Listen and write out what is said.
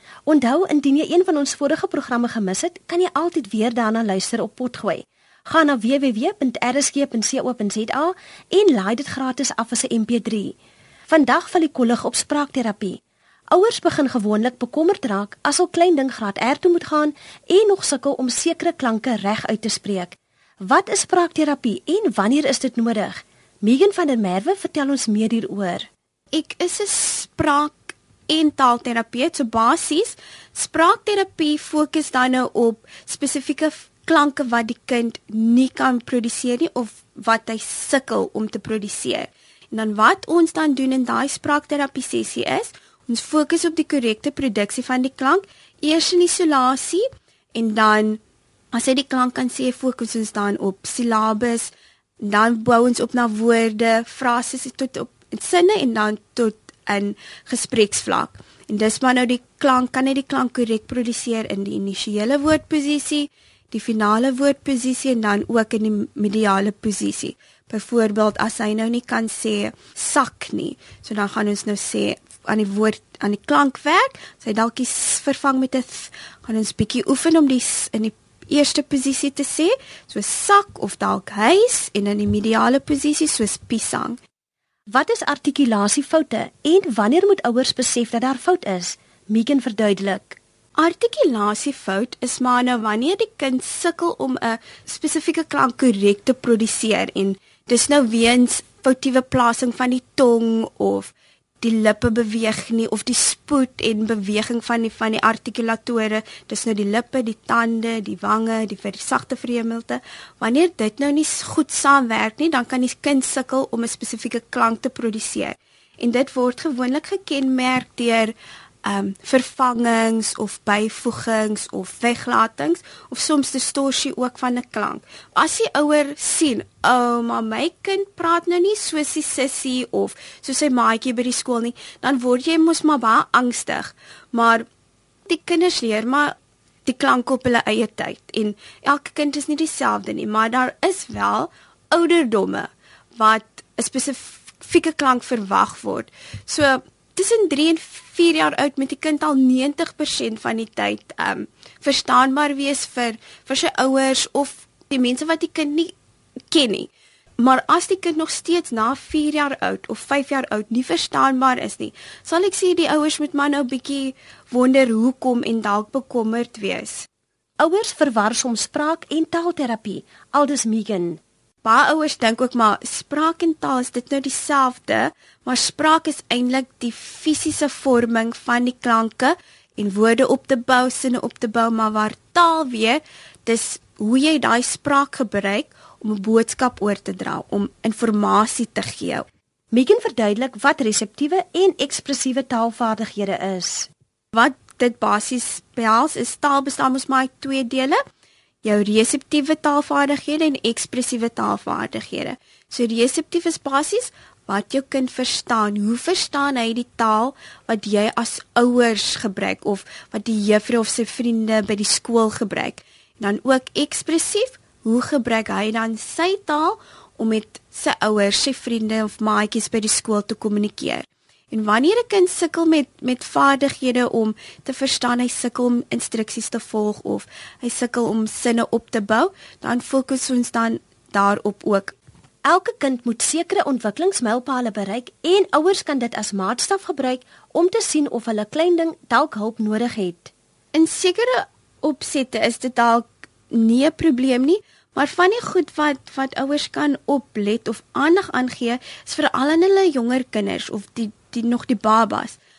Onthou indien jy een van ons vorige programme gemis het, kan jy altyd weer daarna luister op Potgooi. Gaan na www.rsg.co.za en laai dit gratis af as 'n MP3. Vandag val die kollig op spraakterapie. Ouers begin gewoonlik bekommerd raak as hul klein ding graad R toe moet gaan en nog sukkel om sekere klanke reg uit te spreek. Wat is spraakterapie en wanneer is dit nodig? Megan van der Merwe vertel ons meer hieroor. Ek is 'n spraak en taalterapeut. So basies, spraakterapie fokus dan nou op spesifieke klanke wat die kind nie kan produseer nie of wat hy sukkel om te produseer. Dan wat ons dan doen in daai spraakterapie sessie is, ons fokus op die korrekte produksie van die klank, eers in isolasie en dan as jy die klank kan sê, fokus ons dan op silabes, dan bou ons op na woorde, frases tot op sinne en dan tot 'n gespreksvlak. En dis maar nou die klank kan net die klank korrek produseer in die initiële woordposisie, die finale woordposisie en dan ook in die mediale posisie. Byvoorbeeld as hy nou nie kan sê sak nie, so dan gaan ons nou sê aan die woord aan die klankwerk, sy dalk is vervang met 'n gaan ons bietjie oefen om die in die eerste posisie te sê, so sak of dalk huis en in die mediale posisie soos pisang. Wat is artikulasiefoute en wanneer moet ouers besef dat daar fout is? Megan verduidelik. Artikulasiefout is maar nou wanneer die kind sukkel om 'n spesifieke klank korrek te produseer en dis nou weens foutiewe plasing van die tong of die lippe beweeg nie of die spoed en beweging van die van die artikulatore dis nou die lippe, die tande, die wange, die versagte vreemdelte wanneer dit nou nie goed saamwerk nie dan kan die kind sukkel om 'n spesifieke klank te produseer en dit word gewoonlik gekenmerk deur um vervangings of byvoegings of weglatings of soms distorsie ook van 'n klank. As die ouer sien, "O, oh, my kind praat nou nie soos die sussie of soos sy maatjie by die skool nie," dan word jy mos maar baie angstig. Maar die kinders leer maar die klank op hulle eie tyd en elke kind is nie dieselfde nie, maar daar is wel ouderdomme wat 'n spesifieke klank verwag word. So tussen 3 en 4 jaar oud met die kind al 90% van die tyd um verstaanbaar wees vir vir sy ouers of die mense wat die kind nie ken nie. Maar as die kind nog steeds na 4 jaar oud of 5 jaar oud nie verstaanbaar is nie, sal ek sê die ouers moet maar nou bietjie wonder hoekom en dalk bekommerd wees. Ouers verwar soms spraak en taalterapie, aldus Megan. Baie ouers dink ook maar spraak en taal is dit nou dieselfde, maar spraak is eintlik die fisiese vorming van die klanke en woorde op te bou, sinne op te bou, maar waar taal weer, dis hoe jy daai spraak gebruik om 'n boodskap oor te dra, om inligting te gee. Megan verduidelik wat reseptiewe en ekspressiewe taalvaardighede is. Wat dit basies behels is taal bestaan mos maar uit twee dele jou reseptiewe taalvaardighede en ekspressiewe taalvaardighede. So reseptief is basies wat jou kind verstaan. Hoe verstaan hy die taal wat jy as ouers gebruik of wat die juffrou of sy vriende by die skool gebruik? En dan ook ekspressief, hoe gebruik hy dan sy taal om met sy ouers, sy vriende of maatjies by die skool te kommunikeer? En wanneer 'n kind sukkel met met vaardighede om te verstaan, hy sukkel om instruksies te volg of hy sukkel om sinne op te bou, dan fokus ons dan daarop ook. Elke kind moet sekere ontwikkelingsmylpale bereik en ouers kan dit as maatstaf gebruik om te sien of hulle klein ding dalk hulp nodig het. In sekere opsette is dit dalk nie 'n probleem nie, maar van die goed wat wat ouers kan oplet of aandag aangee, is veral aan hulle jonger kinders of die die nog die babas.